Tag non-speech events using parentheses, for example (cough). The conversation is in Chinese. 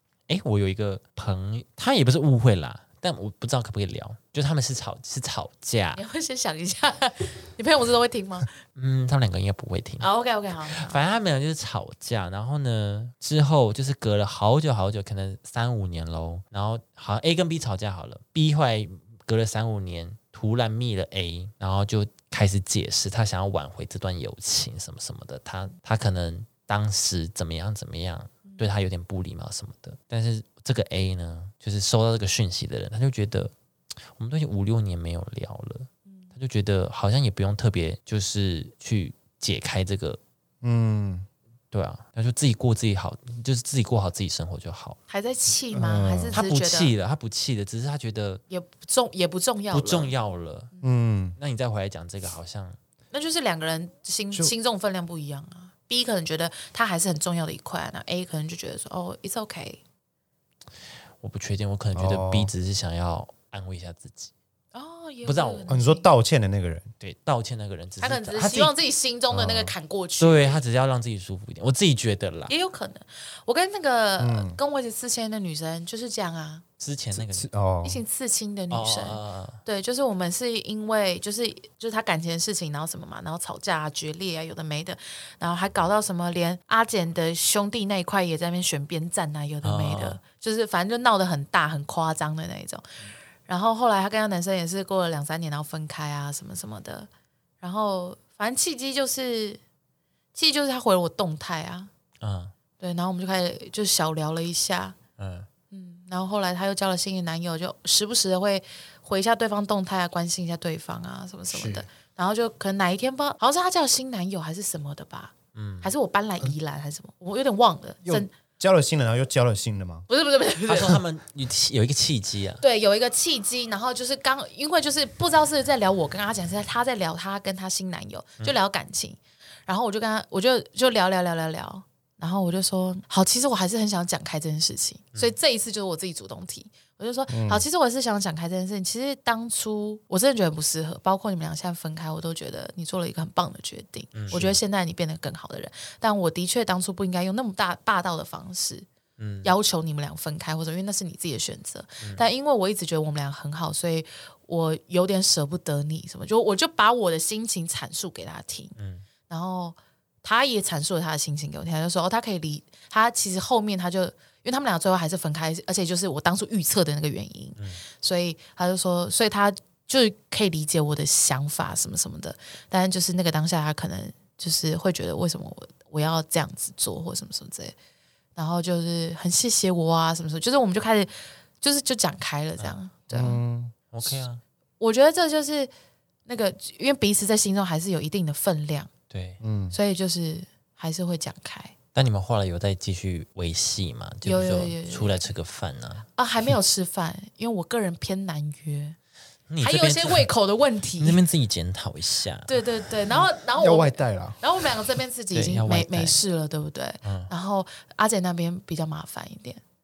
哎，我有一个朋友，他也不是误会啦，但我不知道可不可以聊，就是他们是吵是吵架你，会先想一下， (laughs) 你朋友不是都会听 (laughs) 吗？嗯，他们两个应该不会听。啊，OK，OK，好、o k OK，好，反正他们俩就是吵架，然后呢，之后就是隔了好久好久，可能三五年喽。然后好像 A 跟 B 吵架好了，B 后来隔了三五年，突然密了 A，然后就开始解释他想要挽回这段友情什么什么的，他他可能当时怎么样怎么样，对他有点不礼貌什么的。但是这个 A 呢，就是收到这个讯息的人，他就觉得嗯我们都已经五六年没有聊了，他就觉得好像也不用特别就是去解开这个嗯，对啊，他就自己过自己好，就是自己过好自己生活就好。还在气吗？嗯还是他只不是觉得气了，他不气了，只是他觉得也不重也不重要？不重，要了。嗯，那你再回来讲这个，好像那就是两个人心就心重分量不一样啊。B 可能觉得他还是很重要的一块、啊，那 A 可能就觉得说哦，it's OK 我不确定，我可能觉得哦 B 只是想要安慰一下自己。哦，也有不知道可能哦，你说道歉的那个人，对，道歉那个人只是他可能只他自是希己嗯望自己心中的那个坎过去，对他啊只是要让自己舒服一点，我自己觉得啦。也有可能。我跟那个、呃嗯跟我一起刺青的女生就是这样啊，之前那个是哦一，起刺青的女哦生，哦哦对，就是我们是因为就是就是她感情的事情，然后什么嘛，然后吵架啊、决裂啊，有的没的，然后还搞到什么，连阿简的兄弟那一块也在那边选边站啊，有的没的，哦就是反正就闹得很大、很夸张的那一种。然后后来她跟她男生也是过了两三年，然后分开啊，什么什么的。然后反正契机就是契机就是她回了我动态啊，嗯对，然后我们就开始就小聊了一下，嗯，然后后来她又交了新的男友，就时不时的会回一下对方动态啊，关心一下对方啊，什么什么的是。然后就可能哪一天吧，好像是她交了新男友还是什么的吧，嗯，还是我搬来宜兰还是什么，我有点忘了。又真交了新的，然后又交了新的吗？不是不是不是不嗯他是，说他们有有一个契机啊，对，有一个契机，然后就是刚因为就是不知道是在聊我跟阿简，是她在聊她跟她新男友，就聊感情。然后我就跟她，我就就聊聊聊聊聊，然后我就说好，其实我还是很想讲开这件事情，所以这一次就是我自己主动提。我就说好，其实我还是想讲开这件事情。其实当初我真的觉得不适合，包括你们俩现在分开，我都觉得你做了一个很棒的决定。我觉得现在你变得更好的人，但我的确当初不应该用那么大霸道的方式，要求你们俩分开，或者因为那是你自己的选择。但因为我一直觉得我们俩很好，所以我有点舍不得你，什么就我就把我的心情阐述给他听，然后他也阐述了他的心情给我听，他就说哦，他可以理他，其实后面他就。因为他们俩最后还是分开，而且就是我当初预测的那个原因，所以他就说，所以他就是可以理解我的想法什么什么的，但就是那个当下，他可能就是会觉得为什么我我要这样子做或什么什么之类的，然后就是很谢谢我啊什么什么，就是我们就开始就是就讲开了这样，对啊、嗯， ，OK 啊，我觉得这就是那个，因为彼此在心中还是有一定的分量，对。嗯所以就是还是会讲开但你们后来有再继续维系嘛？就比如有有有有说出来吃个饭啊，啊。还没有吃饭，因为我个人偏难约，你还这有一边些自胃口的问你那题。边自己检讨一下。对对对，然后然后要哦我外们带啦，然后我们两个这边自己已对要经外没带嗯没事了，对不对？然后阿姐那边比较麻烦一点。